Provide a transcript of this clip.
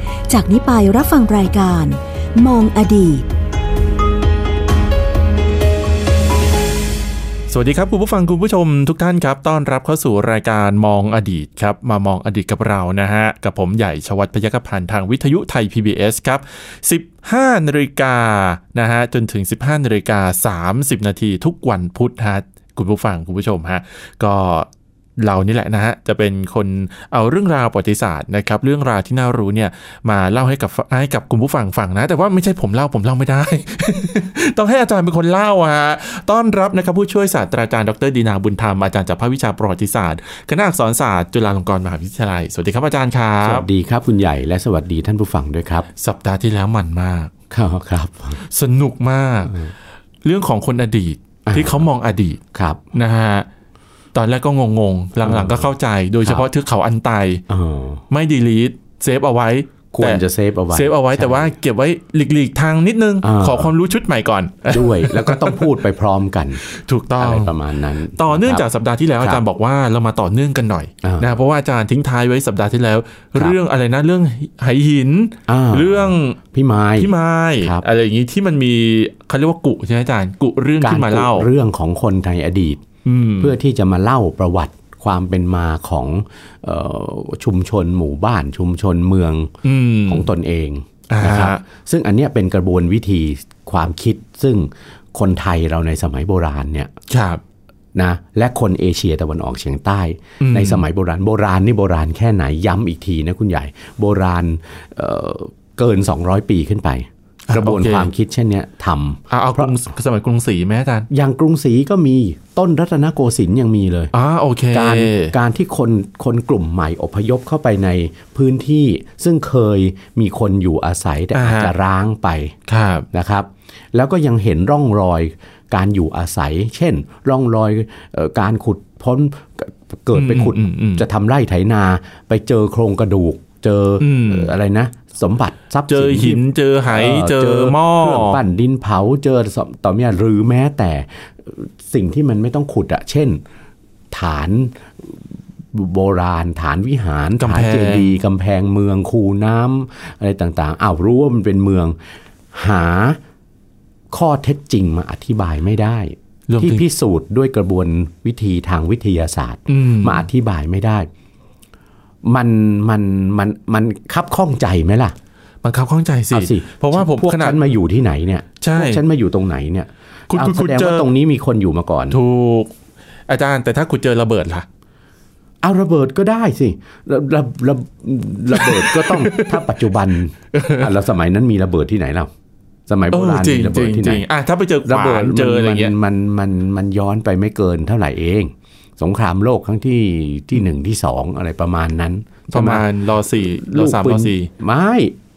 จากนี้ไปรับฟังรายการ มองอดีต สวัสดีครับคุณผู้ฟังคุณผู้ชมทุกท่านครับต้อนรับเข้าสู่รายการมองอดีตครับมามองอดีตกับเรานะฮะกับผมใหญ่ชวัฒน์พยกพันธ์ทางวิทยุไทย PBS ครับ 15นาฬิกานะฮะจนถึง 15นาฬิกาสา30 นาทีทุกวันพุธฮะคุณผู้ฟังคุณผู้ชมฮะก็เรานี่แหละนะฮะจะเป็นคนเอาเรื่องราวประวัติศาสตร์นะครับเรื่องราวที่น่ารู้เนี่ยมาเล่าให้กับให้กับคุณผู้ฟังฟังนะ แต่ว่าไม่ใช่ผมเล่าผมเล่าไม่ได้ ต้องให้อาจารย์เป็นคนเล่าอะฮะ ต้อนรับนะครับผู้ช่วยศาสตราจารย์ดรดีนาบุญธรรม อาจารย์จากภาควิชาประวัติศาสตร์ คณะอักษรศาสตร์จุฬาลงกรณ์มหาวิทยาลัย สวัสดีครับอาจารย์ครั ส บ วัสดีครับคุณใหญ่และสวัสดีท่านผู้ฟังด้วยครับ สัปดาห์ที่แล้วมันมาก ครับครับ สนุกมาก เรื่องของคนอดีต อ่า ที่เขามองอดีต ครับ นะฮะ ตอนแรกก็งงๆ หลังๆก็เข้าใจ โดยเฉพาะเทือกเขาอันไต เออ ไม่ดีลีทเซฟเอาไว้ ควร แต่ จะเซฟเอาไว้ เซฟเอาไว้ ใช่ แต่ว่าเก็บไว้หลีกๆทางนิดนึง อ่า ขอความรู้ชุดใหม่ก่อน ด้วย แล้วก็ต้องพูดไปพร้อม กัน ถูกต้อง อะไรประมาณนั้น ต่อเนื่องจาก ครับ สัปดาห์ที่แล้ว ครับ อาจารย์บอกว่าเรามาต่อเนื่องกันหน่อย อ่าน นะเพราะว่าอาจารย์ทิ้งท้ายไว้สัปดาห์ที่แล้ว ครับ เรื่องอะไรนะเรื่องไหหิน อ่า เรื่อง พี่ไม้ พี่ไม้ ครับ อะไรอย่างนี้ที่มันมีเขาเรียกว่ากุใช่ไหมอาจารย์กุเรื่อง การ ขึ้นมาเล่า เรื่องของคนในอดีต อืม เพื่อที่จะมาเล่าประวัติความเป็นมาของเออชุมชนหมู่บ้านชุมชนเมือง อืม ของตนเอง อ่าฮะ นะครับซึ่งอันเนี้ยเป็นกระบวนวิธีความคิด ซึ่งคนไทยเราในสมัยโบราณเนี่ย ครับ นะและคนเอเชียตะวันออกเฉียงใต้ อืม ในสมัยโบราณโบราณนี่โบราณแค่ไหนย้ำอีกทีนะคุณใหญ่โบราณเอ่อเกิน 200 ปีขึ้นไป กระบวนความคิดเช่นเนี้ยท เอาเอากรุงสมัยกรุงศรีไหมอาจารย์ ำอย่างกรุงศรีก็มีต้นรัตนโกสินทร์ยังมีเลย อ๋อโอเค การการที่คนคนกลุ่มใหม่อพยพเข้าไปในพื้นที่ ซึ่งเคยมีคนอยู่อาศัยแต่อาจจะร้างไป ครับ นะครับแล้วก็ยังเห็นร่องรอยการอยู่อาศัย เช่น ร่องรอยเอ่อการขุดพ้นเกิดไปขุด อืมอืมอืม จะทำไร่ไถนา ไปเจอโครงกระดูก เจออ ม เอ่ออะไรนะ สมบัติทรัพย์ เจอ สิน หินเจอไหเจอหม้อ เครื่องปั้นดินเผาเจอสมต่อเมียหรือแม้แต่สิ่งที่มันไม่ต้องขุดอะเช่น ฐานโบราณ ฐานวิหาร กำ ฐา แพ น ง เจดีย์กำแพงเมืองคูน้ำอะไรต่างๆอ้าวรู้ว่ามันเป็นเมือง หาข้อเท็จจริงมาอธิบายไม่ได้ รวม ที่ ถึง พิสูจน์ด้วยกระบวนวิธีทางวิทยาศาสตร์ อืม มาอธิบายไม่ได้ มันมันมันมันคับข้องใจไหมล่ะ บังคับข้องใจสิ เอาสิ เพราะว่าผม พวก ขนาด ฉันมาอยู่ที่ไหนเนี่ย ใช่ พวกฉันมาอยู่ตรงไหนเนี่ย คุณ เอา คุณ แสดง คุณเจอ ว่าตรงนี้มีคนอยู่มาก่อน ถูกอาจารย์แต่ถ้าคุณเจอระเบิดล่ะ เอาระเบิดก็ได้สิระระระระเบิดก็ต้อง ถ้าปัจจุ บันอ่ะแล้วสมัยนั้นมีระเบิดที่ไหนเราสมัยโบราณ เออจริง มีจระเบิ ริ ด ง ที่ จ ไหน ริงอ่ะถ้าไปเจอข ระ วา เบิด นเจออะไรเงี้ย มันมันมันมันย้อนไปไม่เกินเท่าไหร่เอง สงครามโลกครั้งที่ที่หนึ่งที่สองอะไรประมาณนั้น ประมาณรอสี่รอสามรอสี่ ไม่